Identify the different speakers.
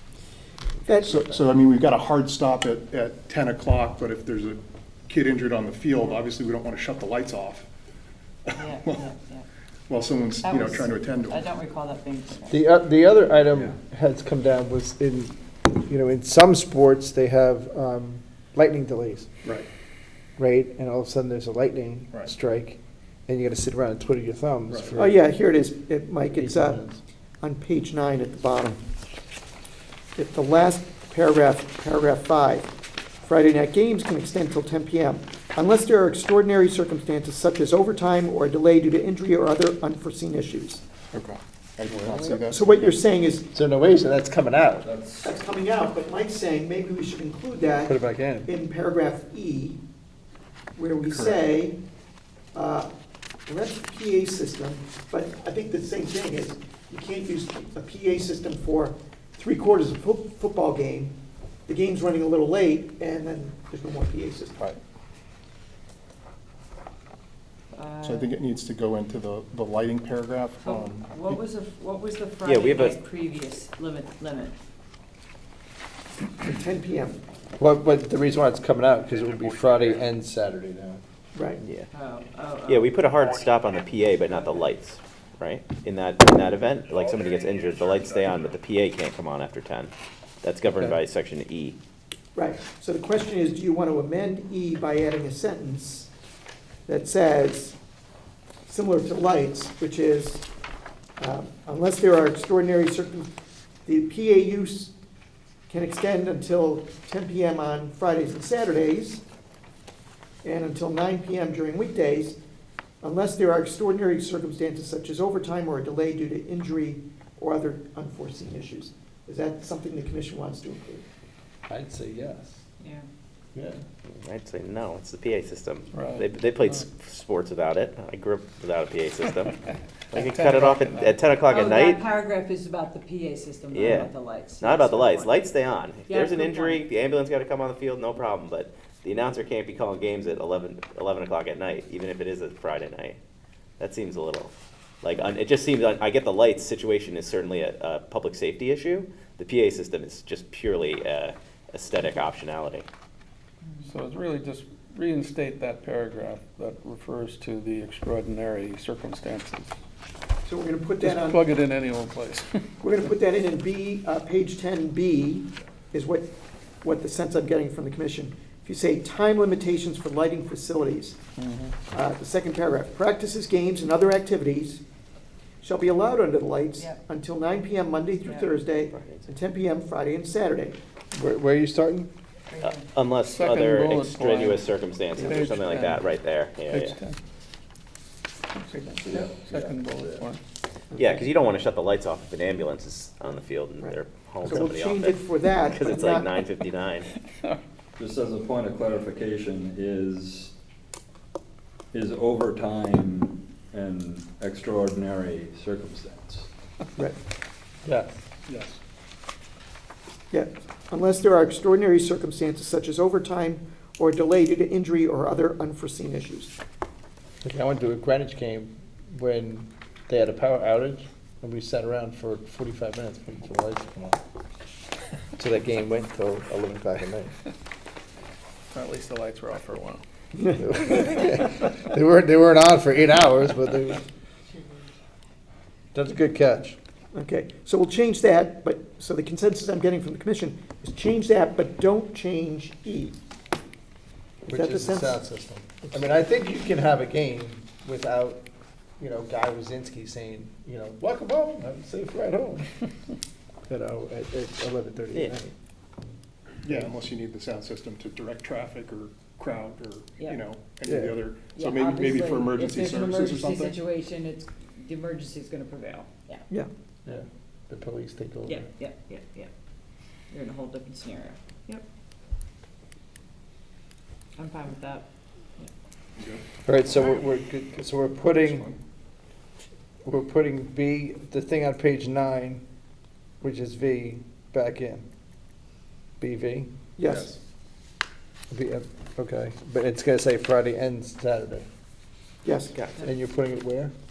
Speaker 1: That,
Speaker 2: So, so I mean, we've got a hard stop at, at ten o'clock, but if there's a kid injured on the field, obviously we don't want to shut the lights off
Speaker 3: Yeah, yeah, yeah.
Speaker 2: while someone's, you
Speaker 3: That
Speaker 2: know,
Speaker 3: was-
Speaker 2: trying to attend to
Speaker 3: I
Speaker 2: them.
Speaker 3: don't recall that being. put in.
Speaker 1: the, o- the other item has come down was in, you know, in some sports, they have um, lightning delays,
Speaker 2: Right,
Speaker 1: right? And all of a sudden, there's a lightning
Speaker 2: Right.
Speaker 1: strike, and you gotta sit around and twiddle your thumbs
Speaker 2: Right.
Speaker 1: for.
Speaker 4: Oh, yeah, here it is, It- Mike, it's uh, on page nine at the bottom. At the last paragraph, paragraph five, Friday night games can extend till 10 PM unless there are extraordinary circumstances such as overtime or a delay due to injury or other unforeseen issues.
Speaker 2: okay. I did not see that.
Speaker 4: So what you're saying is,
Speaker 1: So no way, so that's coming out.
Speaker 4: that's coming out, but Mike's saying maybe we should include that
Speaker 1: Put it back in.
Speaker 4: in paragraph E, where we say, uh, well, that's a PA system, but I think the same thing is, you can't use a PA system for three quarters of a fo- football game, the game's running a little late, and then there's no more PA system.
Speaker 2: Right, so I
Speaker 3: Uh,
Speaker 2: think it needs to go into the, the lighting paragraph.
Speaker 3: oh,
Speaker 2: um,
Speaker 3: What was the, what was the
Speaker 5: Yeah, we
Speaker 3: Friday
Speaker 5: have a-
Speaker 3: night previous limit, limit?
Speaker 4: At Ten PM,
Speaker 1: What, what, the reason why it's coming out, because it would be Friday and Saturday now.
Speaker 4: right.
Speaker 5: Yeah,
Speaker 3: Oh, oh, oh.
Speaker 5: yeah, we put a hard stop on the PA, but not the lights, right? In that, in that event, like somebody gets injured, the lights stay on, but the PA can't come on after ten. That's governed by section E.
Speaker 4: Right, so the question is, do you want to amend E by adding a sentence that says, similar to lights, which is, um, unless there are extraordinary circum, the PA use can extend until ten PM on Fridays and Saturdays, and until nine PM during weekdays, unless there are extraordinary circumstances such as overtime or a delay due to injury or other unforeseen issues. Is that something the commission wants to include?
Speaker 1: I'd say yes,
Speaker 3: Yeah.
Speaker 1: yeah.
Speaker 5: I'd say no, it's the PA system.
Speaker 1: Right.
Speaker 5: They, they played s- sports without it. I grew up without a PA system. I could cut it off at, at ten o'clock
Speaker 3: Oh, that
Speaker 5: at night.
Speaker 3: paragraph is about the PA system, not
Speaker 5: Yeah.
Speaker 3: about the lights.
Speaker 5: Not about the
Speaker 3: Yes,
Speaker 5: lights.
Speaker 3: good
Speaker 5: Lights stay on. If
Speaker 3: Yeah,
Speaker 5: there's an
Speaker 3: good
Speaker 5: injury,
Speaker 3: point.
Speaker 5: the ambulance got to come on the field, no problem. But the announcer can't be calling games at 11, 11 o'clock at night, even if it is a Friday night. That seems a little like un, it just seems. un- I get the lights situation is certainly a, a public safety issue. The PA system is just purely uh, aesthetic optionality.
Speaker 6: So it's really just reinstate that paragraph that refers to the extraordinary circumstances.
Speaker 4: So we're gonna put that
Speaker 6: Just
Speaker 4: on,
Speaker 6: plug it in any old place.
Speaker 4: we're gonna put that in, in B, uh, page ten B is what, what the sense I'm getting from the commission. If you say time limitations for lighting facilities,
Speaker 6: Mm-hmm.
Speaker 4: uh, the second paragraph, practices, games, and other activities shall be allowed under the lights
Speaker 3: Yep.
Speaker 4: until nine PM Monday through
Speaker 3: Yep.
Speaker 4: Thursday,
Speaker 5: Friday and
Speaker 4: and ten PM Friday and Saturday.
Speaker 1: Where, where are you starting?
Speaker 3: point.
Speaker 5: Uh, unless
Speaker 6: Second
Speaker 5: other
Speaker 6: bullet point.
Speaker 5: extraneous circumstances or
Speaker 6: Page
Speaker 5: something like
Speaker 6: 10.
Speaker 5: that, right there. Yeah, yeah.
Speaker 6: Page 10, second bullet point.
Speaker 5: Yeah, because you don't want to shut the lights off if an ambulance is on the field and
Speaker 4: Right.
Speaker 5: they're hauling
Speaker 4: So we'll
Speaker 5: somebody off
Speaker 4: change
Speaker 5: it.
Speaker 4: it for that.
Speaker 5: Because
Speaker 4: but
Speaker 5: it's like
Speaker 4: not-
Speaker 5: nine fifty-nine.
Speaker 7: Just as a point of clarification, is, is overtime an extraordinary circumstance?
Speaker 4: Right.
Speaker 1: Yes.
Speaker 6: Yes.
Speaker 4: Yeah, unless there are extraordinary circumstances such as overtime or delay due to injury or other unforeseen issues.
Speaker 1: Okay, I went to a Greenwich game when they had a power outage, and we sat around for forty-five minutes waiting for the lights to come on. So that game went till eleven o'clock at night.
Speaker 6: Or At least the lights were off for a while.
Speaker 1: They weren't, they weren't on for eight hours, but they. That's a good catch.
Speaker 4: Okay, so we'll change that, but, so the consensus I'm getting from the commission is change that, but don't change E.
Speaker 1: Which
Speaker 4: that the
Speaker 1: is the
Speaker 4: sense?
Speaker 1: sound system. I mean, I think you can have a game without, you know, Guy Wazinski saying, you know, welcome home, have a safe ride home. You know, at, at eleven thirty at
Speaker 5: Yeah.
Speaker 1: night.
Speaker 2: Yeah, unless you need the sound system to direct traffic or crowd or,
Speaker 3: Yeah.
Speaker 2: you know, any of
Speaker 1: Yeah.
Speaker 2: the other, so
Speaker 3: Yeah,
Speaker 2: maybe, maybe
Speaker 3: obviously,
Speaker 2: for emergency
Speaker 3: if
Speaker 2: services
Speaker 3: there's an
Speaker 2: or
Speaker 3: emergency
Speaker 2: something.
Speaker 3: Situation, it's, the emergency is gonna prevail, yeah,
Speaker 4: Yeah,
Speaker 1: Yeah, the police take over.
Speaker 3: yeah, yeah, yeah, yeah. You're in a whole different scenario, yep. I'm fine with that.
Speaker 1: All right, so we're, we're, good- so we're putting, we're putting B, the thing on page nine, which is V, back in. BV,
Speaker 4: yes,
Speaker 1: V, uh, okay, but it's gonna say Friday and Saturday.
Speaker 4: yes.
Speaker 5: Got
Speaker 1: And you're putting it where?